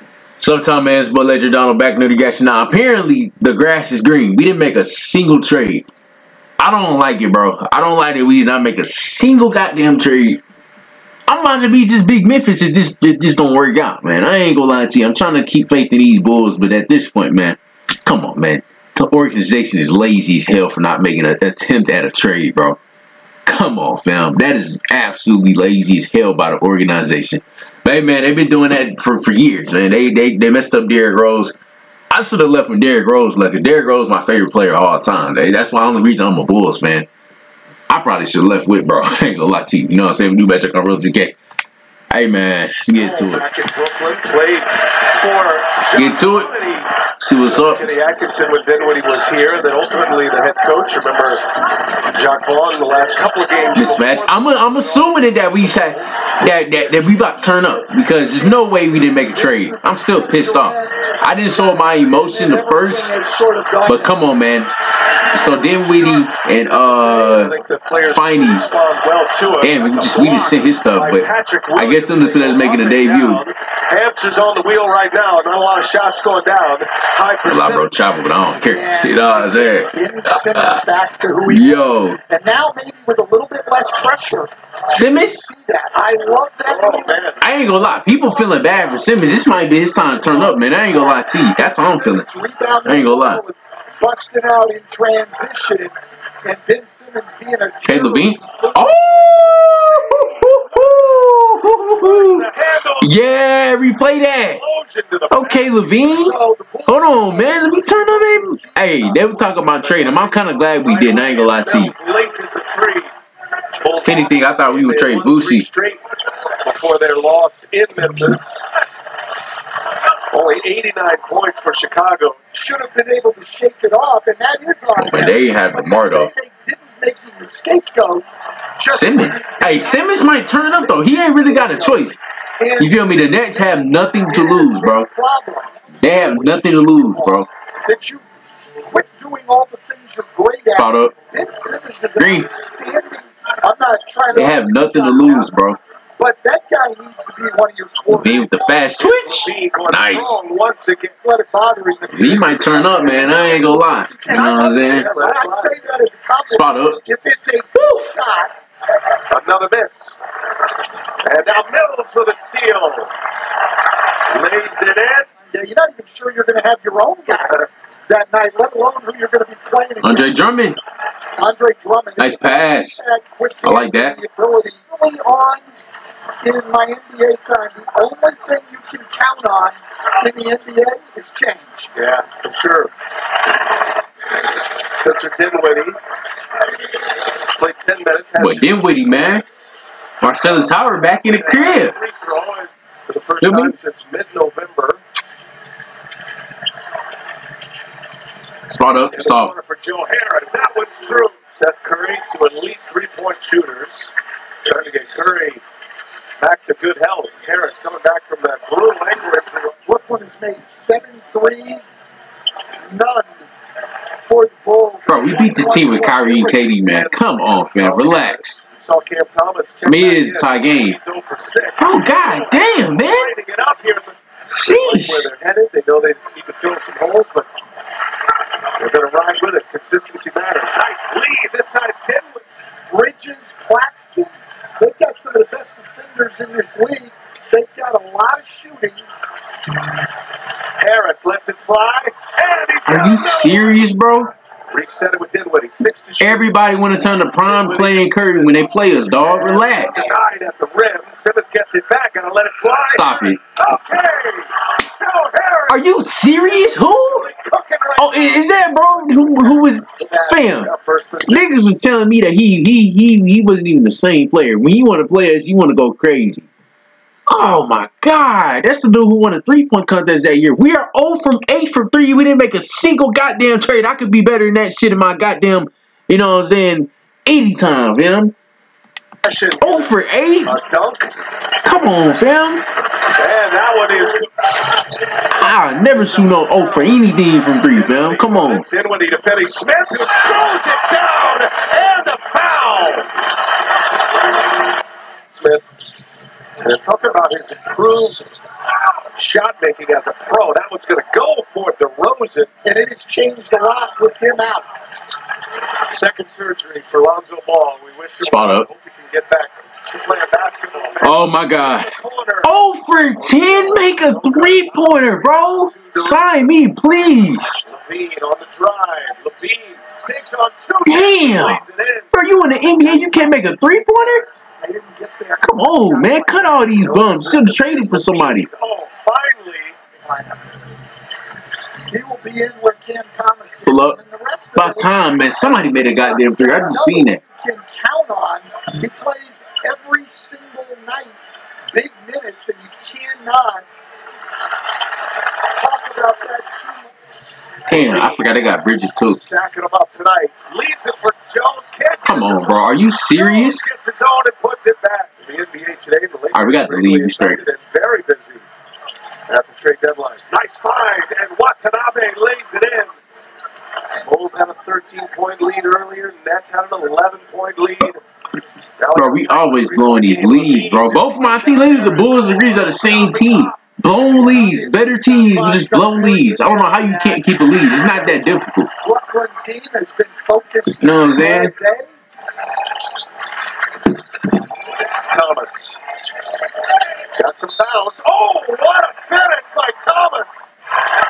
Sometime man, it's but Legendary Dono back near the gas. Now apparently the grass is green. We didn't make a single trade. I don't like it, bro. I don't like it. We did not make a single goddamn trade. I'm about to be just big Memphis if this if this don't work out, man. I ain't gonna lie to you. I'm trying to keep faith in these Bulls, but at this point, man, come on, man. The organization is lazy as hell for not making an attempt at a trade, bro. Come on, fam. That is absolutely lazy as hell by the organization. Hey, man, they've been doing that for, for years, man. They, they they messed up Derrick Rose. I should have left with Derrick Rose. Like, Derrick Rose is my favorite player of all time. That's why the only reason I'm a Bulls fan. I probably should have left with, bro. I ain't gonna lie to you. You know what I'm saying? We do better on Rose K. Hey, man, let's get to it. Back in Brooklyn, played for Get to it. See what's up. Kenny Atkinson with he was here. Then ultimately the head coach. Remember Jacque Vaughn the last couple of games. Mismatch. I'm a, I'm assuming that we said that, that that we about to turn up because there's no way we didn't make a trade. I'm still pissed off. I didn't show my emotion the first, but come on, man. So Dinwiddie and uh Finney, damn, we just we just sent his stuff, but I guess them the two that's making a debut. Hamster's on the wheel right now. Not a lot of shots going down. High A lot, bro, chopper, but I don't care. You know what I'm saying? Simmons back to who he Yo. And now maybe with a little bit less pressure. Simmons. I love that. Oh man. I ain't gonna lie. People feeling bad for Simmons. This might be his time to turn up, man. I ain't gonna lie to you. That's how I'm feeling. I ain't gonna lie. And Busting out in transition. And, and Ben Simmons being a Hey, LaVine. Oh! Yeah, replay that. Explosion to the Okay, LaVine. So the Bulls Hold on, man. Let me turn on him. Hey, they were talking about trading him. I'm kind of glad we didn't. I ain't gonna lie to you. Laces of three. Bulls If anything, I thought we would trade won Boosie. before their loss in Memphis. Only 89 points for Chicago. should have been able to shake it off, and that is on But they had But though. They didn't make the scapegoat. Simmons. Hey, Simmons might turn up though. He ain't really got a choice. You feel me? The Nets have nothing to lose, bro. They have nothing to lose, bro. that you quit doing all the things you're great at. Spot up. Ben Simmons is Green. I'm not trying to. They have nothing to lose, bro. But that guy needs to be one of your quarterbacks. Being with the fast twitch. Nice. once again. Let it bother him. He might turn up, man. I ain't gonna lie. You know what I'm saying? I say that as a compliment. Spot up. If it's a shot, Another miss. And now Mills with a steal. Lays it in. yeah, you're not even sure you're going to have your own guys that night, let alone who you're going to be playing against. Andre Drummond. Andre Drummond. Nice pass. I like that. The ability on in my NBA time, the only thing you can count on in the NBA is change. Yeah, for sure. Spencer Dinwiddie played 10 minutes. had But Dinwiddie, man. Marcellus Howard back in the crib. For the first time since mid-November. Spot up. In the Soft. for Joe Harris. That one's true. Seth Curry to elite three-point shooters. Trying to get Curry back to good health. Harris coming back from that brutal ankle injury. Brooklyn has made seven threes, none for the Bulls. Bro, we beat this team with Kyrie and KD, man. Come on, fam. Relax. Saw Cam Thomas. check I mean, it is a tie game. He's 0 for 6. Oh, god damn, man. Trying to get up here, but Sheesh. where they're headed. They know they need to fill some holes, but they're going to ride with it. Consistency matters. Nice lead. This time, Dinwiddie. Bridges, Claxton, they've got some of the best defenders in this league. They've got a lot of shooting. Harris lets it fly. Are you serious, bro? Reset it with Dinwiddie. Six to shoot. Everybody want to turn to prime playing Curry when they play us, dog. Relax. Denied at the rim. Simmons gets it back and let it fly. Stop it. Okay. Are you serious? Who? Oh, is that bro who who was fam? now. First position. Niggas was telling me that he he he he wasn't even the same player. When you want to play us, you want to go crazy. Oh my god, that's the dude who won a three point contest that year. We are 0 from 8 from 3. We didn't make a single goddamn trade. I could be better than that shit in my goddamn, you know what I'm saying, 80 times, fam. Possession. 0 for 8? A dunk. Come on, fam. And that one is I'll never shoot no 0 for anything from 3, fam. Come on. Dinwiddie to Finney Smith who throws it down and a foul. Smith And talking about his improved shot making as a pro, that one's going to go for DeRozan. And it has changed a lot with him out. Second surgery for Lonzo Ball. We wish him Spot well. up. Hope he can get back to playing basketball. Man. Oh my god. Corner. Oh for 10, make a three pointer, bro. Sign me, please. LaVine on the drive. LaVine takes on two. Damn. It. Bro, you in the NBA, you can't make a three pointer? They didn't get there. Come on, man. Cut all these bums. Should have traded for somebody. Oh, finally. He will be in where Cam Thomas is. Pull up. And the rest of About it- time, man. Somebody made a goddamn three. I just seen that. Can count on. He plays every single night, big minutes, and you cannot talk about that too much. Damn, I forgot they got Bridges too. Stacking them up tonight. Leads it for Jones. Can't Come on, bro. Are you serious? Gets his own and puts it back. The NBA today, the Lakers All right, we got the lead. Straight. very busy at the trade deadline. Nice find, and Watanabe lays it in. Bulls had a 13-point lead earlier. Nets had an 11-point lead. Bro, we always blowing these leads, bro. Both my team leaders, the Bulls and the Grizzlies are the same team. Blown leads, better teams, we just blow leads. I don't know how you can't keep a lead. It's not that difficult. Brooklyn team has been focused. You know what I'm saying? Thomas. Got some bounce. Oh, what a finish by Thomas!